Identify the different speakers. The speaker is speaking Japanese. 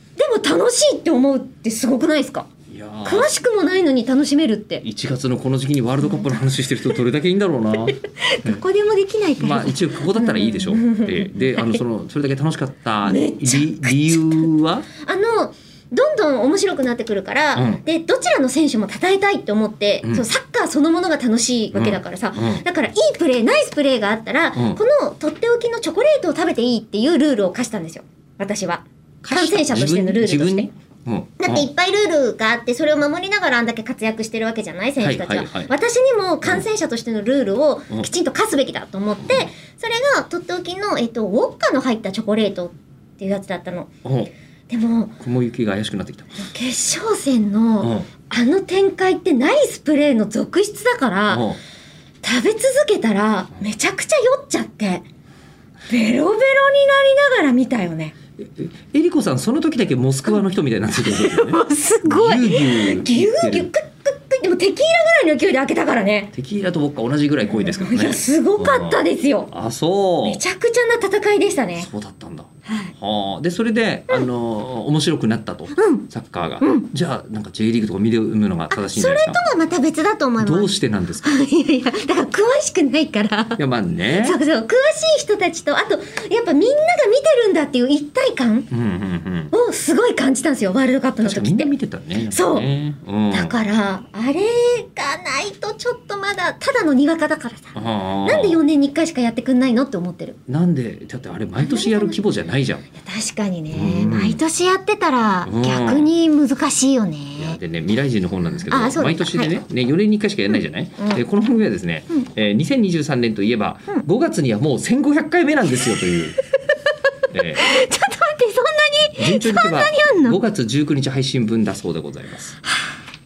Speaker 1: でも楽しいって思うってすごくないですか
Speaker 2: いや
Speaker 1: 詳
Speaker 2: ー。
Speaker 1: しくもないのに楽しめるって
Speaker 2: 1月のこの時期にワールドカップの話してる人どれだけいいんだろうな。
Speaker 1: どこでもできないから、
Speaker 2: まあ一応ここだったらいいでしょ
Speaker 1: うん
Speaker 2: ってであのそのそれだけ楽しかった
Speaker 1: め
Speaker 2: り
Speaker 1: ち
Speaker 2: 理由は
Speaker 1: あのどんどん面白くなってくるから、
Speaker 2: うん
Speaker 1: でどちらの選手も称えたいって思って、
Speaker 2: うん
Speaker 1: そうサッカーそのものが楽しいわけだからさ、
Speaker 2: うん
Speaker 1: だからいいプレーナイスプレーがあったら、
Speaker 2: うん
Speaker 1: このとっておきのチョコレートを食べていいっていうルールを課したんですよ私は感染者としてのルールと
Speaker 2: 自
Speaker 1: し
Speaker 2: 分
Speaker 1: て
Speaker 2: に。うん
Speaker 1: だっていっぱいルールがあってそれを守りながらあんだけ活躍してるわけじゃない選手たちは,、
Speaker 2: はいはいはい
Speaker 1: 私にも感染者としてのルールを
Speaker 2: うん
Speaker 1: きちんと課すべきだと思って、それがとっておきの、えっと、ウォッカの入ったチョコレートっていうやつだったの
Speaker 2: うんうん
Speaker 1: でも
Speaker 2: 雲行きが怪しくなってきた
Speaker 1: 決勝戦
Speaker 2: う
Speaker 1: の
Speaker 2: ん
Speaker 1: あの展開ってナイスプレーの続出だから
Speaker 2: うん
Speaker 1: 食べ続けたらめちゃくちゃ酔っちゃってベロベロになりながら見たよね
Speaker 2: ええりこさんその時だけモスクワの人みたいになってるん ですよ ね
Speaker 1: すごい
Speaker 2: ぎゅう
Speaker 1: ギ
Speaker 2: ぎ
Speaker 1: ュ
Speaker 2: ゅう言
Speaker 1: ウ
Speaker 2: ってる
Speaker 1: ギュウクックックッでもテキーラぐらいの勢いで開けたからね
Speaker 2: テキーラと僕は同じぐらい濃いですけど
Speaker 1: い
Speaker 2: ね
Speaker 1: やすごかったですよ
Speaker 2: あそう
Speaker 1: めちゃくちゃな戦いでしたね
Speaker 2: そうだったんだ
Speaker 1: はい
Speaker 2: はあでそれであの面白くなったと
Speaker 1: うん
Speaker 2: サッカーが
Speaker 1: うん
Speaker 2: じゃあなんか J リーグとか見るのが正しいんじ
Speaker 1: そ
Speaker 2: ゃ
Speaker 1: れ
Speaker 2: ない
Speaker 1: と
Speaker 2: です
Speaker 1: はまた別だと思い
Speaker 2: か
Speaker 1: ます
Speaker 2: どうしてなんですか
Speaker 1: いやいやだから詳しくないから
Speaker 2: いやまあね
Speaker 1: そうそう詳しい人たちとあとやっぱみんなが見てるんだっていう一体感
Speaker 2: うんうんうん。
Speaker 1: をすごい感じたんですよワールドカップの
Speaker 2: 確かに
Speaker 1: 時
Speaker 2: み
Speaker 1: っ
Speaker 2: んな
Speaker 1: て。
Speaker 2: 見てたね。
Speaker 1: そう
Speaker 2: やっぱねうん。
Speaker 1: だからあれがないとちょっとまだただのにわかだからさ
Speaker 2: ああ
Speaker 1: なんで4年に1回しかやってくんないのって思ってる
Speaker 2: なんでだってあれ毎年やる規模じゃないじゃん。い
Speaker 1: いや確かにね
Speaker 2: うん
Speaker 1: 毎年やってたら
Speaker 2: うん
Speaker 1: 逆に難しいよ
Speaker 2: や
Speaker 1: ね
Speaker 2: でね未来人の本なんですけど
Speaker 1: あそう
Speaker 2: 毎
Speaker 1: ですか
Speaker 2: 年でね,、ね4年に1回しかやらないじゃない、
Speaker 1: うん
Speaker 2: えこの番組はですね、
Speaker 1: うん
Speaker 2: えー、2023年といえば
Speaker 1: うん
Speaker 2: 5月にはもう1500回目なんですよと いう、え
Speaker 1: ちょっと待ってそんな
Speaker 2: ー順調にいけば
Speaker 1: にあん
Speaker 2: 5
Speaker 1: の
Speaker 2: 月19日配信分だそうでございます。